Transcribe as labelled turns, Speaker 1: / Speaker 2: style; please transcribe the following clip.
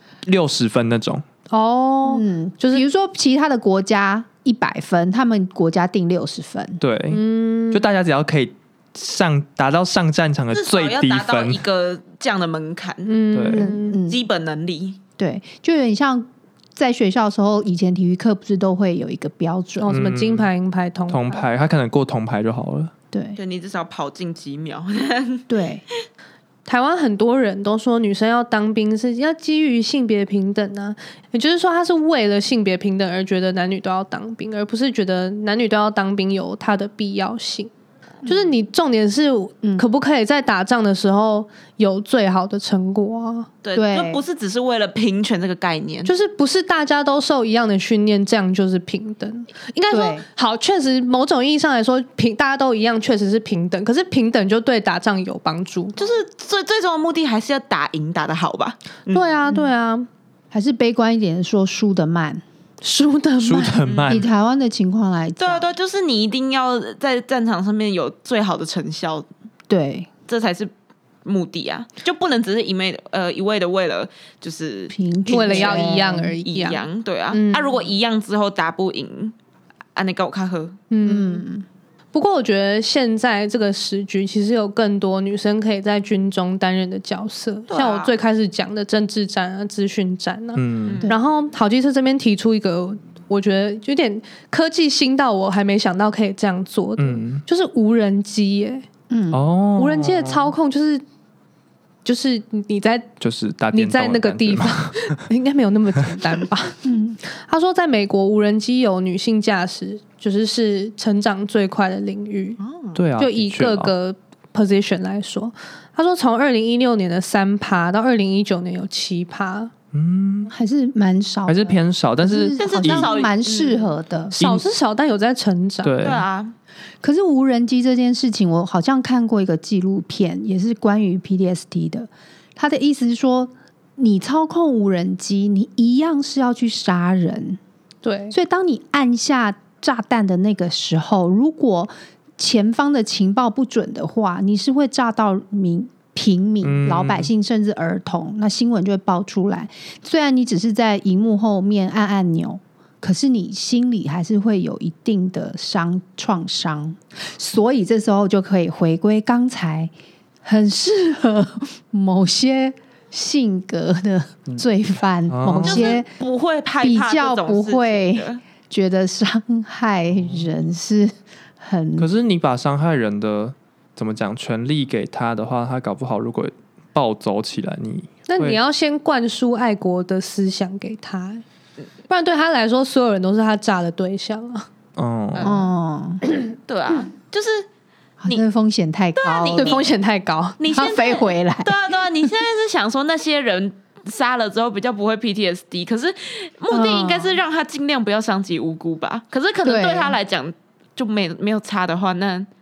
Speaker 1: 六十分那种，
Speaker 2: 哦，
Speaker 3: 嗯，
Speaker 2: 就是
Speaker 3: 比如说其他的国家一百分，他们国家定六十分，
Speaker 1: 对，
Speaker 2: 嗯，
Speaker 1: 就大家只要可以上达到上战场的
Speaker 4: 至少
Speaker 1: 最
Speaker 4: 要
Speaker 1: 低
Speaker 4: 达到
Speaker 1: 分
Speaker 4: 一，个这样的门槛，
Speaker 2: 嗯
Speaker 3: 嗯嗯，
Speaker 4: 基本能力。
Speaker 3: 对，就有点像在学校的时候，以前体育课不是都会有一个标准？
Speaker 2: 哦，什么金牌、银牌、铜
Speaker 1: 铜牌，他可能过铜牌就好了。
Speaker 3: 对
Speaker 4: 对你至少跑进几秒，
Speaker 3: 对，
Speaker 2: 台湾很多人都说女生要当兵是要基于性别平等啊，也就是说，她是为了性别平等而觉得男女都要当兵，而不是觉得男女都要当兵有它的必要性。就是你重点是
Speaker 3: 嗯
Speaker 2: 可不可以在打仗的时候有最好的成果啊？
Speaker 4: 对，
Speaker 3: 对
Speaker 4: 就不是只是为了平权这个概念，
Speaker 2: 就是不是大家都受一样的训练，这样就是平等。应该说
Speaker 3: 对，
Speaker 2: 好，确实某种意义上来说，平大家都一样，确实是平等。可是平等就对打仗有帮助。
Speaker 4: 就是最最终的目的还是要打赢，打得好吧？嗯
Speaker 2: 对啊，对啊，
Speaker 3: 还是悲观一点的说，输得慢。
Speaker 2: 输的
Speaker 1: 输得很慢
Speaker 3: 以，台湾的情况来
Speaker 4: 对啊，
Speaker 3: 讲，
Speaker 4: 对啊，就是你一定要在战场上面有最好的成效，
Speaker 3: 对
Speaker 4: 这才是目的啊，就不能只是一昧的呃一味的为了就是
Speaker 3: 平均
Speaker 2: 为了要一样而
Speaker 3: 已。
Speaker 2: 已
Speaker 4: 一
Speaker 2: 啊。
Speaker 4: 样，对啊，
Speaker 2: 嗯
Speaker 4: 啊如果一样之后打不赢，啊你给我看喝，
Speaker 2: 嗯，
Speaker 3: 嗯，
Speaker 2: 不过我觉得现在这个时局，其实有更多女生可以在军中担任的角色，
Speaker 4: 对啊
Speaker 2: 像我最开始讲的政治战啊、资讯战啊。
Speaker 1: 嗯，
Speaker 3: 对
Speaker 2: 然后好记社这边提出一个，我觉得有点科技新到我还没想到可以这样做的，
Speaker 1: 嗯，
Speaker 2: 就是无人机耶、
Speaker 3: 嗯，
Speaker 1: 哦，
Speaker 2: 无人机的操控就是就是你在
Speaker 1: 就是打
Speaker 2: 你
Speaker 1: 电
Speaker 2: 在
Speaker 1: 动
Speaker 2: 那
Speaker 1: 的
Speaker 2: 个
Speaker 1: 感觉
Speaker 2: 地
Speaker 1: 吗
Speaker 2: 方，应该没有那么简单吧？
Speaker 3: 嗯，
Speaker 2: 他说，在美国，无人机有女性驾驶，就是是成长最快的领域。
Speaker 1: 对啊，
Speaker 2: 就以
Speaker 1: 的确
Speaker 2: 各
Speaker 1: 啦
Speaker 2: 个 position 来说，他说从二零一六年的三趴到二零一九年有七趴，
Speaker 3: 还是蛮少，
Speaker 1: 还是，偏少，但是嗯
Speaker 4: 但是
Speaker 3: 好
Speaker 4: 至少
Speaker 3: 像蛮适合的。
Speaker 2: 少是少，但有在成长。
Speaker 1: 对
Speaker 4: 对啊，
Speaker 3: 可是无人机这件事情，我好像看过一个纪录片，也是关于 PDSD 的。他的意思是说，你操控无人机，你一样是要去杀人。
Speaker 2: 对，
Speaker 3: 所以当你按下炸弹的那个时候，如果前方的情报不准的话，你是会炸到民平民、
Speaker 1: 嗯
Speaker 3: 老百姓，甚至儿童。那新闻就会爆出来。虽然你只是在荧幕后面按按钮，可是你心里还是会有一定的伤创伤。所以这时候就可以回归刚才，很适合某些性格的罪犯，
Speaker 1: 哦
Speaker 3: 某
Speaker 4: 就
Speaker 3: 些、
Speaker 4: 是不会害
Speaker 3: 比
Speaker 4: 怕
Speaker 3: 较
Speaker 4: 这种
Speaker 3: 不
Speaker 4: 事情
Speaker 3: 会
Speaker 4: 的
Speaker 3: 觉得伤害
Speaker 1: 哦
Speaker 3: 人是很
Speaker 1: 可是你把伤害人的怎么讲权利给他的话，他搞不好如果暴走起来，你
Speaker 2: 那
Speaker 1: 会
Speaker 2: 你要先灌输爱国的思想给他，不然对他来说，所有人都是他炸的对象啊。
Speaker 1: 嗯，
Speaker 3: 哦，
Speaker 4: 对啊，就是
Speaker 3: 好像风险太高
Speaker 4: 啊
Speaker 1: 哦
Speaker 4: 你
Speaker 3: 了，
Speaker 2: 对，风险太高。
Speaker 4: 你
Speaker 3: 它
Speaker 4: 现在
Speaker 3: 飞回来，
Speaker 4: 对啊对啊，你现在是想说那些人杀了之后比较不会 PTSD，可是目的应该是让他尽量不要伤及无辜吧？可是可能
Speaker 3: 对
Speaker 4: 对他来讲就没没有差的话，那